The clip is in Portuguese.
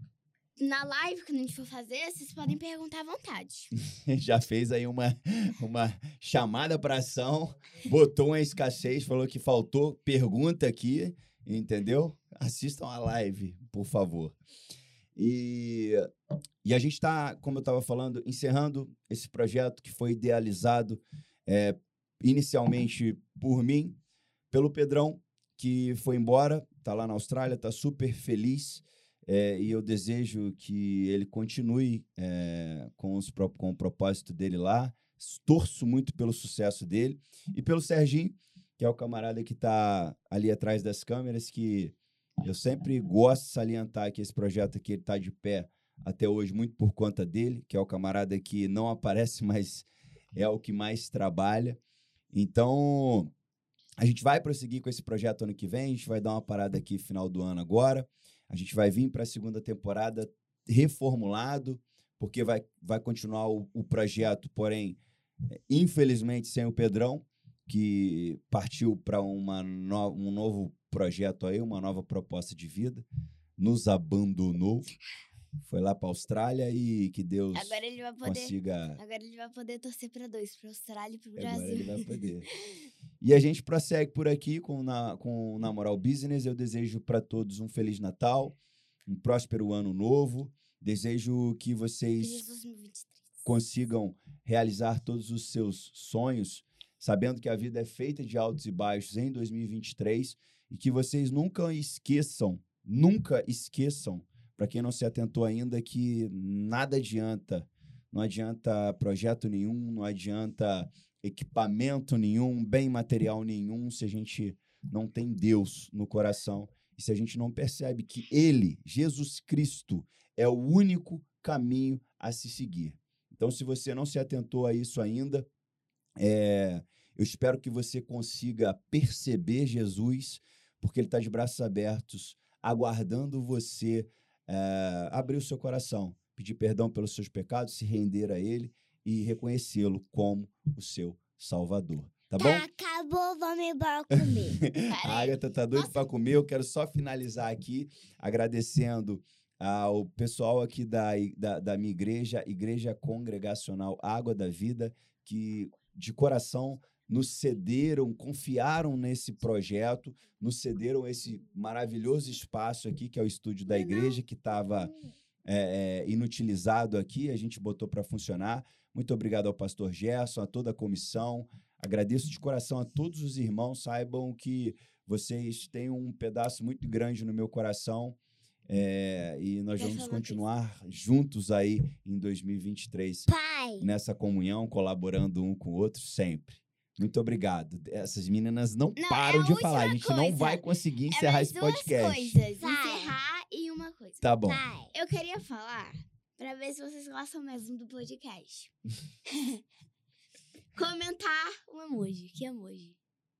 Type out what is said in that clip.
na live, quando a gente for fazer, vocês podem perguntar à vontade. Já fez aí uma, uma chamada para ação, botou uma escassez, falou que faltou pergunta aqui, entendeu? Assistam a live, por favor. E, e a gente está, como eu estava falando, encerrando esse projeto que foi idealizado é, inicialmente por mim, pelo Pedrão, que foi embora, está lá na Austrália, está super feliz. é, e eu desejo que ele continue é, com, os, pro- com o propósito dele lá. Torço muito pelo sucesso dele. E pelo Serginho, que é o camarada que está ali atrás das câmeras, que eu sempre gosto de salientar que esse projeto aqui está de pé até hoje, muito por conta dele, que é o camarada que não aparece, mas é o que mais trabalha. Então, a gente vai prosseguir com esse projeto ano que vem, a gente vai dar uma parada aqui final do ano agora. A gente vai vir para a segunda temporada reformulado, porque vai, vai continuar o, o projeto, porém, é, infelizmente, sem o Pedrão, que partiu para no, um novo projeto aí, uma nova proposta de vida, nos abandonou, foi lá para a Austrália e que Deus tipo, Agora ele vai poder... consiga Agora ele vai poder torcer pra dois, pra Austrália e pro Agora Brasil. ele vai poder. E a gente prossegue por aqui com na, com o na Moral Business. Eu desejo para todos um Feliz Natal, um próspero ano novo. Desejo que vocês Jesus 2023. consigam realizar todos os seus sonhos, sabendo que a vida é feita de altos e baixos em 2023 e que vocês nunca esqueçam, nunca esqueçam, para Para quem não se atentou ainda, que nada adianta. Não adianta projeto nenhum, não adianta equipamento nenhum, bem material nenhum, se a gente não tem Deus no coração e se a gente não percebe que Ele, Jesus Cristo, é o único caminho a se seguir. Então, se você não se atentou a isso ainda, é, eu espero que você consiga perceber Jesus, porque Ele está de braços abertos, aguardando você é, abrir o seu coração, pedir perdão pelos seus pecados, se render a Ele e reconhecê-lo como o seu Salvador. Tá bom? acabou, vamos embora comer. A Agatha tá doida para comer. Eu quero só finalizar aqui agradecendo ao pessoal aqui da, i- da, da minha igreja, Igreja Congregacional Água da Vida, que de coração nos cederam, confiaram nesse projeto, nos cederam esse maravilhoso espaço aqui, que é o estúdio da igreja, que estava inutilizado aqui, a gente botou para funcionar. Muito obrigado ao pastor Gerson, a toda a comissão. Agradeço de coração a todos os irmãos. Saibam que vocês têm um pedaço muito grande no meu coração. é, e nós Quer vamos falar, Cris? continuar juntos aí em 2023, Pai, nessa comunhão, colaborando um com o outro sempre. Muito obrigado. Essas meninas não, Não, param é a de falar. A última gente não coisa. vai conseguir é encerrar mais esse duas podcast. coisas. Vai. Encerrar e uma coisa. Tá bom. pai. Eu queria falar pra ver se vocês gostam mesmo do podcast. Comentar um emoji. Que emoji?